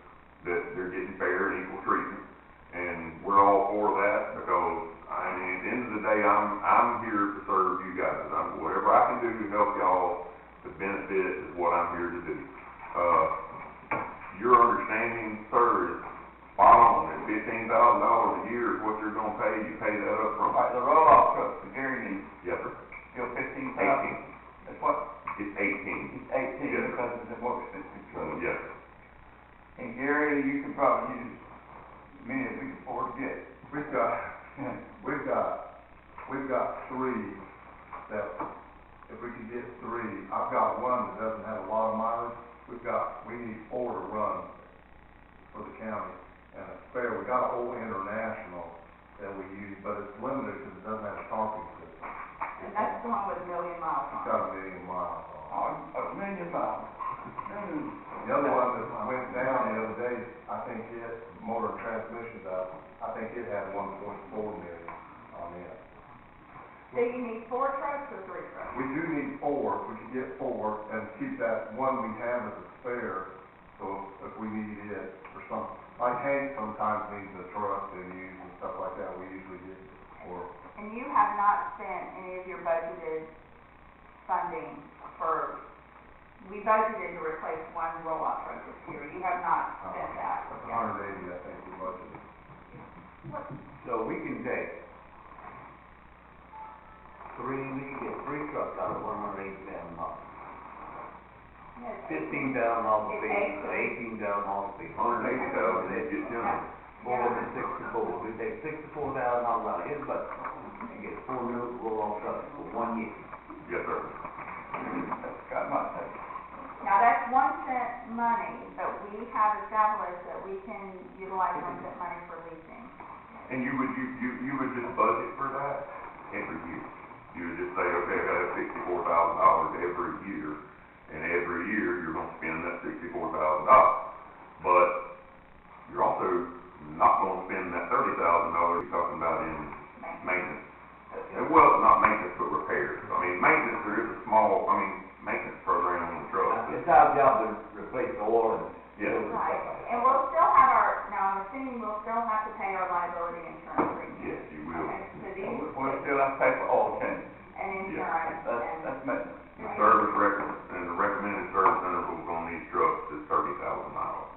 that they're getting fair and equal treatment. And we're all for that, because, I mean, at the end of the day, I'm, I'm here to serve you guys. I'm, whatever I can do to help y'all to benefit is what I'm here to do. Uh, your understanding, sir, is spot on, and fifteen thousand dollars a year is what you're gonna pay, you pay that up front. Like the roll-off truck, the Gary needs, Yes, sir. still fifteen Eighteen, thousand. That's what, it's eighteen. it's eighteen Yeah. because it's a more expensive Uh, truck. Yes, And Gary, you can probably use as many as we can afford to get. We've got, we've got, we've got three that, if we could get three, I've got one that doesn't have a lot of mileage. We've got, we need four to run for the county, and it's fair, we got an old international that we use, but it's limited because it doesn't have a talking system. And that's the one with a million miles It's on it. got a million miles on it. Oh, a million miles. Mm. The other one that went down the other day, I think it, motor transmission's out, I think it had one point four million on it. So you need four trucks or three trucks? We do need four, if we could get four, and keep that one we have as a spare, so if we need it for something. Like Hank sometimes needs a truck to use and stuff like that, we usually get, or, And you have not spent any of your budgeted funding for, we budgeted to replace one roll-off truck this year, you have not uh, spent that. that's yet. hundred eighty, I think, we budgeted. So we can take three, we can get three trucks out of one hundred eighty thousand dollars. Yes. Fifteen thousand dollars It's fee, eight. eighteen thousand dollars fee. hundred eighty thousand, you get them. Four hundred sixty-four, we take sixty-four thousand dollars out of his budget, and get four new roll-off trucks for one year. Yes, sir. That's got my attention. Now, that's one cent money, but we have established that we can utilize one cent money for leasing. And you would, you, you, you would just budget for that every year. You would just say, okay, I have sixty-four thousand dollars every year, and every year you're gonna spend that sixty-four thousand dollars. But you're also not gonna spend that thirty thousand dollars you're talking about in maintenance. And well, not maintenance, but repairs. I mean, maintenance, there is a small, I mean, maintenance program on the truck. Now, but- It's our job to replace the oil and. Yeah. Right, and we'll still have our, now, I'm assuming we'll still have to pay our liability insurance premium. Yes, you will. Okay, so And these, we- We'll still have to pay for all changes. and insurance, That's, and, that's maintenance. The service rec, and the recommended service intervals on these trucks is thirty thousand miles.